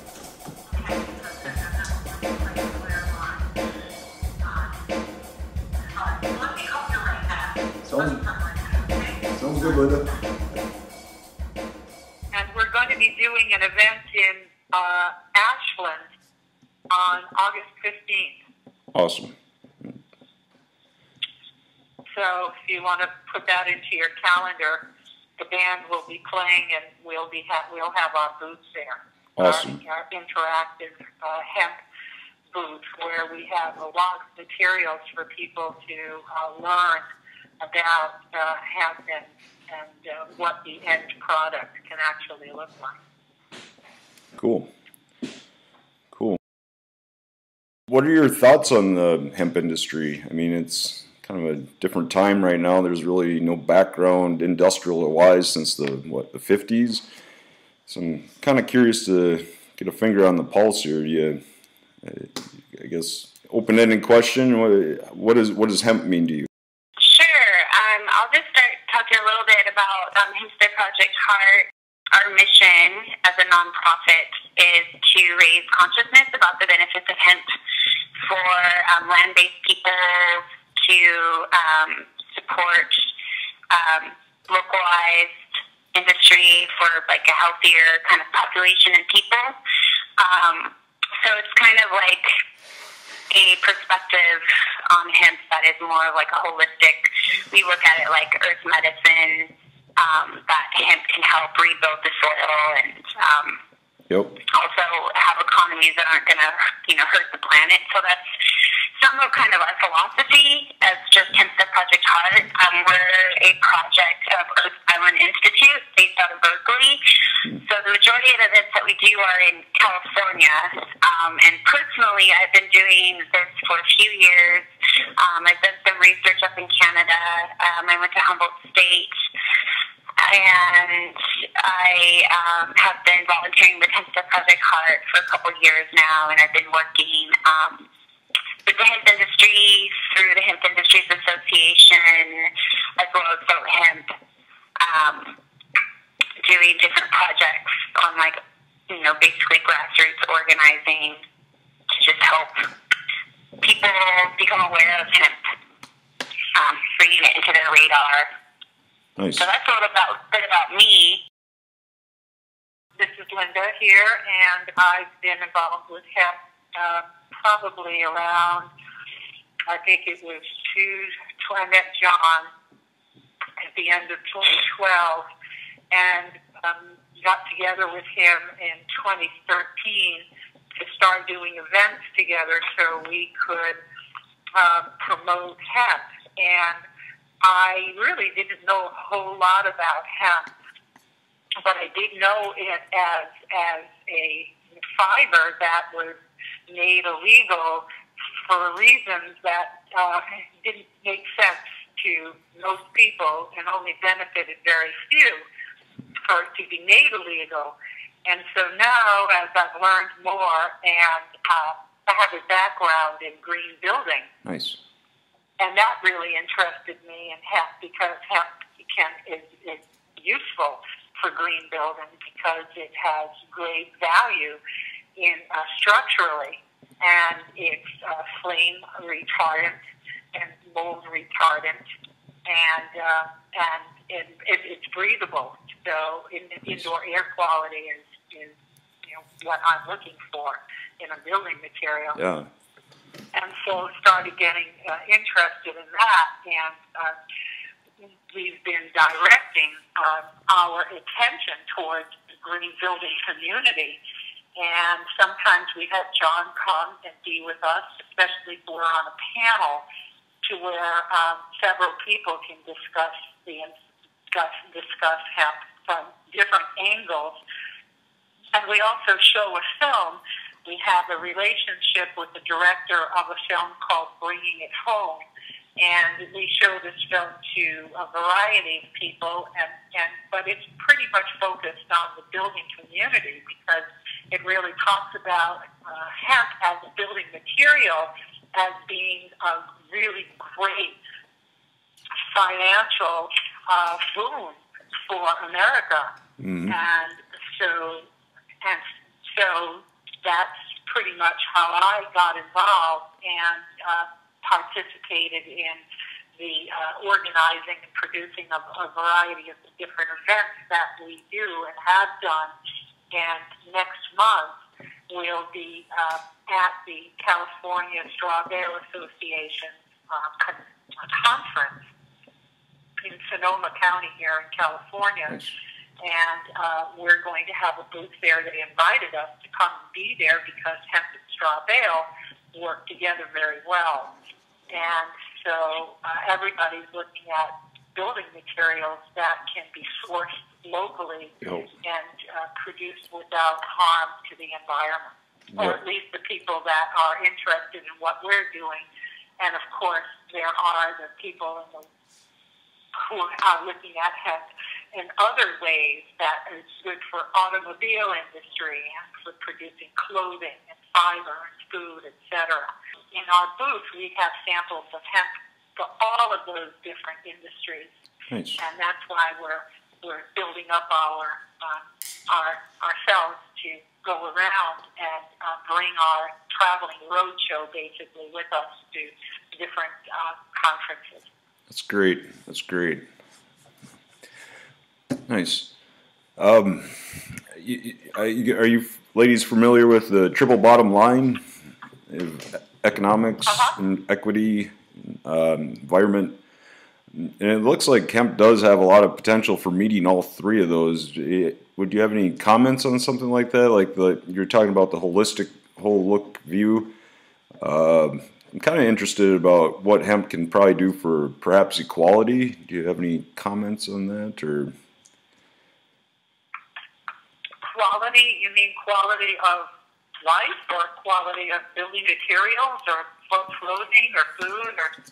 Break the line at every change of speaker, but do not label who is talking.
that into your calendar, the band will be playing and we'll be ha- we'll have our booths there.
Awesome.
Our, our interactive uh, hemp booth where we have a lot of materials for people to uh, learn about uh, hemp and, and uh, what the end product can actually look like.
Cool. Cool. What are your thoughts on the hemp industry? I mean, it's kind of a different time right now. There's really no background industrial wise since the what the 50s. So I'm kind of curious to get a finger on the pulse here. You, I guess, open-ended question. What, what is what does hemp mean to you?
Sure. Um, I'll just start talking a little bit about um, Hempstead Project Heart. Our mission as a nonprofit is to raise consciousness about the benefits of hemp for um, land-based people, to um, support um, localized industry for like a healthier kind of population and people. Um, so it's kind of like a perspective on hemp that is more like a holistic. We look at it like earth medicine. Um, that hemp can help rebuild the soil and um,
Yep.
also have economies that aren't going to, you know, hurt the planet. So that's of kind of our philosophy as just Hempstead Project Heart. Um, we're a project of Earth Island Institute based out of Berkeley. So the majority of events that we do are in California. Um, and personally, I've been doing this for a few years. Um, I've done some research up in Canada. Um, I went to Humboldt State and I um, have been volunteering with Hempstead Project Heart for a couple years now, and I've been working um, with the hemp industry through the Hemp Industries Association, as well as Vote Hemp, um, doing different projects on like, you know, basically grassroots organizing to just help people become aware of hemp, um, bringing it into their radar.
Nice.
So that's a little about, bit about me.
This is Linda here, and I've been involved with hemp uh, probably around, I think it was two, I met John at the end of 2012 and um, got together with him in 2013 to start doing events together so we could um, promote hemp. And I really didn't know a whole lot about hemp, but I did know it as as a fiber that was made illegal for reasons that uh, didn't make sense to most people and only benefited very few for it to be made illegal. And so now, as I've learned more, and uh, I have a background in green building,
Nice.
and that really interested me in hemp because hemp can is, is useful for green building because it has great value in uh, structurally, and it's uh, flame retardant and mold retardant, and uh, and it, it, it's breathable. So in, indoor air quality is is you know what I'm looking for in a building material
Yeah.
and so started getting uh, interested in that, and uh, we've been directing uh, our attention towards the green building community. And sometimes we have John come and be with us, especially if we're on a panel, to where um, several people can discuss the discuss discuss hemp from different angles. And we also show a film we have a relationship with the director of a film called Bringing It Home. And we show this film to a variety of people, and, and but it's pretty much focused on the building community because it really talks about uh, hemp as a building material as being a really great financial uh, boon for America.
hmm
And so, and so that's pretty much how I got involved and uh, participated in the uh, organizing and producing of a variety of different events that we do and have done. And next month, we'll be uh, at the California Straw Bale Association uh, con- conference in Sonoma County here in California.
Nice.
And uh, we're going to have a booth there. They invited us to come and be there because hemp and straw bale work together very well. And so uh, everybody's looking at building materials that can be sourced locally
Yep.
and uh, produced without harm to the environment, or at least the people that are interested in what we're doing. And of course, there are the people in the, who are looking at hemp in other ways that is good for automobile industry and for producing clothing and fiber and food, etc. In our booth, we have samples of hemp for all of those different industries
Nice.
and that's why we're we're building up our uh, our ourselves to go around and uh, bring our traveling roadshow basically with us to different uh, conferences.
That's great. That's great. Nice. Um, you, you- are you ladies familiar with the triple bottom line economics
Uh-huh.
and equity, um, environment? And it looks like hemp does have a lot of potential for meeting all three of those. Eh, Would you have any comments on something like that? Like the you're talking about the holistic whole look view. Um, I'm kind of interested about what hemp can probably do for perhaps equality. Do you have any comments on that, or
Quality, you mean quality of life or quality of building materials or clothing or food